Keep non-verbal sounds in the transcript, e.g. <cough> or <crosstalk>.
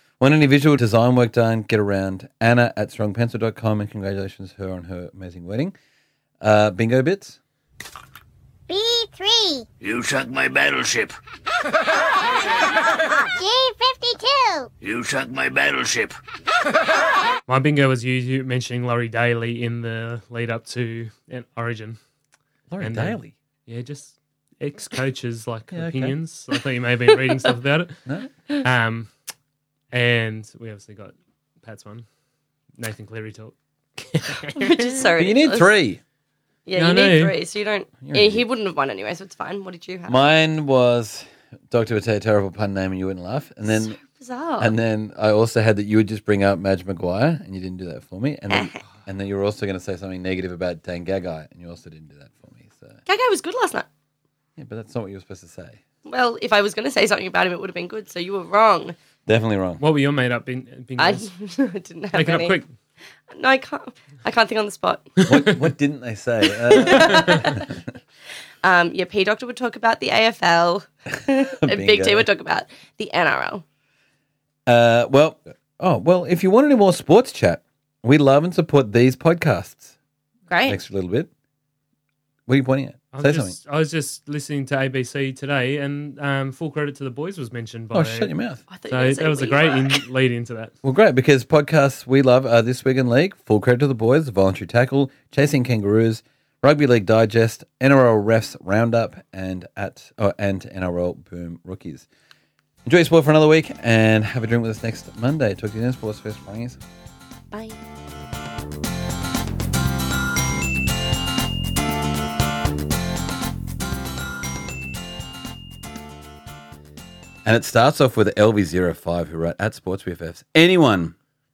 Want any visual design work done? Get around Anna at strongpencil.com and congratulations her on her amazing wedding. Uh, bingo bits. B3, You sunk my battleship. G52, You sunk my battleship. My bingo was you, you mentioning Laurie Daly in the lead up to an Origin. Laurie And then- Daly. Yeah, just ex coaches like Yeah, okay. opinions. I thought you may have been reading stuff about it. <laughs> No? Um, and we obviously got Pat's one, Nathan Cleary talk. <laughs> Which is so But you need ridiculous. three. Yeah, No, you I need know. three. So you don't. You're yeah, an he wouldn't have won anyway, so it's fine. What did you have? Mine was Dr. would say a terrible pun name and you wouldn't laugh. And then Bizarre. And then I also had that you would just bring up Madge McGuire, and you didn't do that for me. And then, and then you were also going to say something negative about Dan Gagai, and you also didn't do that for me. So Gagai was good last night. yeah, but that's not what you were supposed to say. Well, if I was going to say something about him, it would have been good. So you were wrong. Definitely wrong. What were your made up bin- <laughs> uh, I bingos? didn't have Make it up any. quick. No, I can't. I can't think on the <laughs> spot. what, what didn't they say? Uh, <laughs> Um, yeah, P Doctor would talk about the <laughs> AFL, and Big Bingo. T would talk about the NRL. uh, well, oh well. If you want any more sports chat, we love and support these podcasts. Great. Next little bit. What are you pointing at? I was, say just, I was just listening to ABC today, and um, full credit to the boys was mentioned by. something. Oh, shut your mouth. I thought you were So gonna say that was a we great were. in- lead into that. Well, great, because podcasts we love are This Week in League, Full Credit to the Boys, Voluntary Tackle, Chasing Kangaroos, Rugby League Digest, NRL Refs Roundup, and at oh, and NRL Boom Rookies. Enjoy your sport for another week and have a drink with us next Monday. Talk to you then, Sports First Frangies. Bye. And it starts off with LV05, who wrote at Sports BFFs. Anyone,